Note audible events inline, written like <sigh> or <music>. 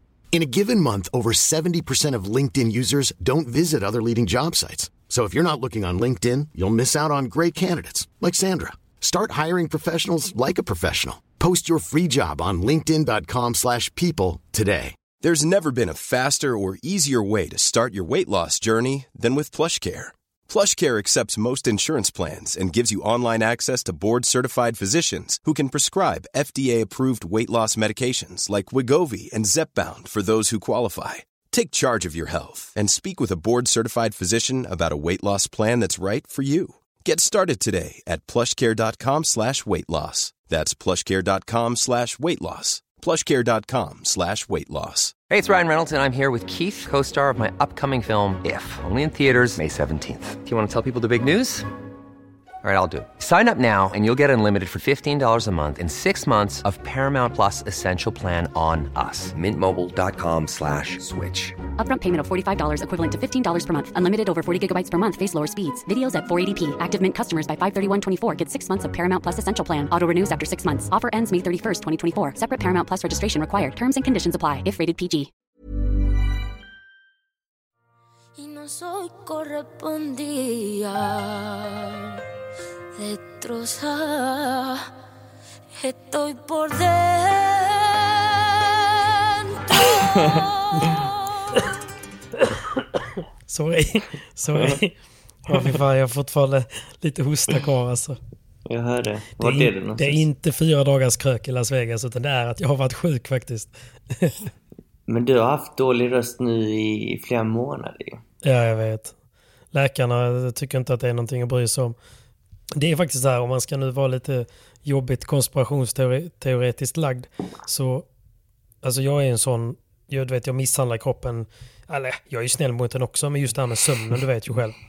In a given month, over 70% of LinkedIn users don't visit other leading job sites. So if you're not looking on LinkedIn, you'll miss out on great candidates like Sandra. Start hiring professionals like a professional. Post your free job on linkedin.com/people today. There's never been a faster or easier way to start your weight loss journey than with PlushCare. PlushCare accepts most insurance plans and gives you online access to board-certified physicians who can prescribe FDA-approved weight loss medications like Wigovi and Zepbound for those who qualify. Take charge of your health and speak with a board-certified physician about a weight loss plan that's right for you. Get started today at plushcare.com slash weight loss. That's plushcare.com slash weight loss. plushcare.com slash weight loss. Hey, it's Ryan Reynolds, and I'm here with Keith, co star of my upcoming film, If, only in theaters, May 17th. Do you want to tell people the big news? All right, I'll do it. Sign up now and you'll get unlimited for $15 a month in six months of Paramount Plus Essential Plan on us. Mintmobile.com slash switch. Upfront payment of $45 equivalent to $15 per month. Unlimited over 40 gigabytes per month. Face lower speeds. Videos at 480p. Active Mint customers by 531.24 get six months of Paramount Plus Essential Plan. Auto renews after six months. Offer ends May 31st, 2024. Separate Paramount Plus registration required. Terms and conditions apply if rated PG. y no soy correspondida. Destrozada, estoy por dentro. <laughs> Sorry. Sorry. Ja, fy fan, jag har fortfarande lite hosta kvar alltså. Jag hör det. Det är, är, in- det det är inte fyra dagars krök i Las Vegas utan det är att jag har varit sjuk faktiskt. <laughs> Men du har haft dålig röst nu i flera månader ju. Ja, jag vet. Läkarna tycker inte att det är någonting att bry sig om. Det är faktiskt så här, om man ska nu vara lite jobbigt konspirationsteoretiskt lagd, så alltså jag är en sån, jag, du vet, jag misshandlar kroppen, eller jag är ju snäll mot den också, men just det här med sömnen, du vet ju själv.